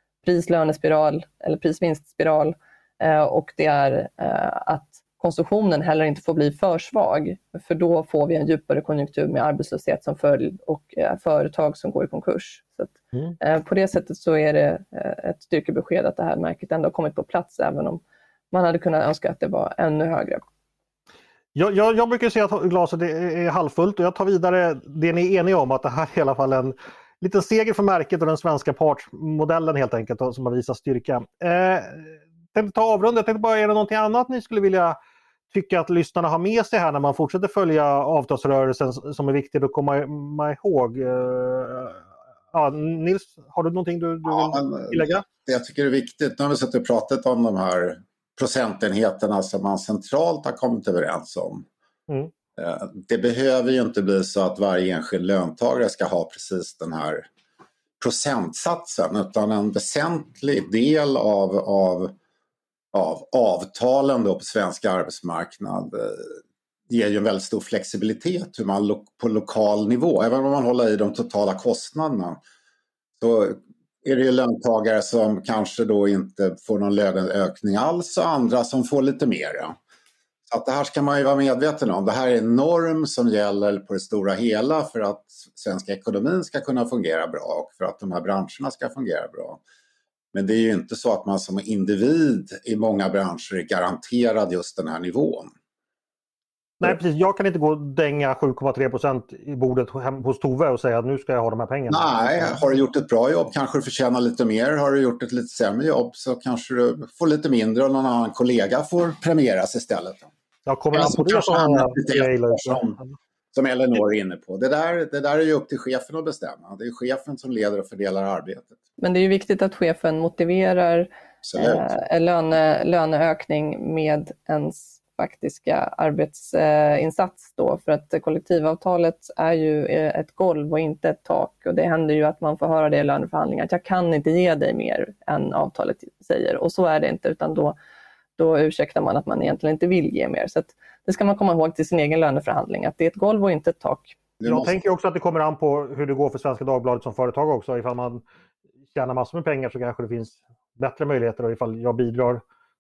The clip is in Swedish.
prislönespiral eller prisvinstspiral eh, och det är eh, att konsumtionen heller inte får bli för svag för då får vi en djupare konjunktur med arbetslöshet som följd och eh, företag som går i konkurs. Så att, mm. På det sättet så är det ett styrkebesked att det här märket ändå kommit på plats även om man hade kunnat önska att det var ännu högre. Jag, jag, jag brukar säga att glaset är halvfullt och jag tar vidare det ni är eniga om att det här är i alla fall en liten seger för märket och den svenska partsmodellen helt enkelt som har visat styrka. Eh, tänkte ta avrunda, jag tänkte bara, är det någonting annat ni skulle vilja tycka att lyssnarna har med sig här när man fortsätter följa avtalsrörelsen som är viktigt att komma, ihåg? Eh, ja, Nils, har du någonting du, du vill tillägga? Det jag tycker är viktigt, nu har vi suttit och pratat om de här procentenheterna som man centralt har kommit överens om. Mm. Eh, det behöver ju inte bli så att varje enskild löntagare ska ha precis den här procentsatsen utan en väsentlig del av, av, av avtalen då på svensk arbetsmarknad eh, ger ju en väldigt stor flexibilitet hur man lo på lokal nivå, även om man håller i de totala kostnaderna, så är det ju löntagare som kanske då inte får någon löneökning alls och andra som får lite mer. Så att det här ska man ju vara medveten om. Det här är en norm som gäller på det stora hela för att svenska ekonomin ska kunna fungera bra och för att de här branscherna ska fungera bra. Men det är ju inte så att man som individ i många branscher är garanterad just den här nivån. Nej precis, jag kan inte gå och dänga 7,3 procent i bordet hos Tove och säga att nu ska jag ha de här pengarna. Nej, har du gjort ett bra jobb kanske du förtjänar lite mer. Har du gjort ett lite sämre jobb så kanske du får lite mindre och någon annan kollega får premieras istället. Jag kommer an på det så har som, som Elinor är inne på. Det där, det där är ju upp till chefen att bestämma. Det är chefen som leder och fördelar arbetet. Men det är ju viktigt att chefen motiverar eh, löne, löneökning med ens faktiska arbetsinsats då för att kollektivavtalet är ju eh, ett golv och inte ett tak och det händer ju att man får höra det i löneförhandlingar att jag kan inte ge dig mer än avtalet säger och så är det inte utan då, då ursäktar man att man egentligen inte vill ge mer. Så det ska man komma ihåg till sin egen löneförhandling att det är ett golv och inte ett tak. Jag tänker också att det kommer an på hur det går för Svenska Dagbladet som företag också. Ifall man tjänar massor med pengar så kanske det finns bättre möjligheter och ifall jag bidrar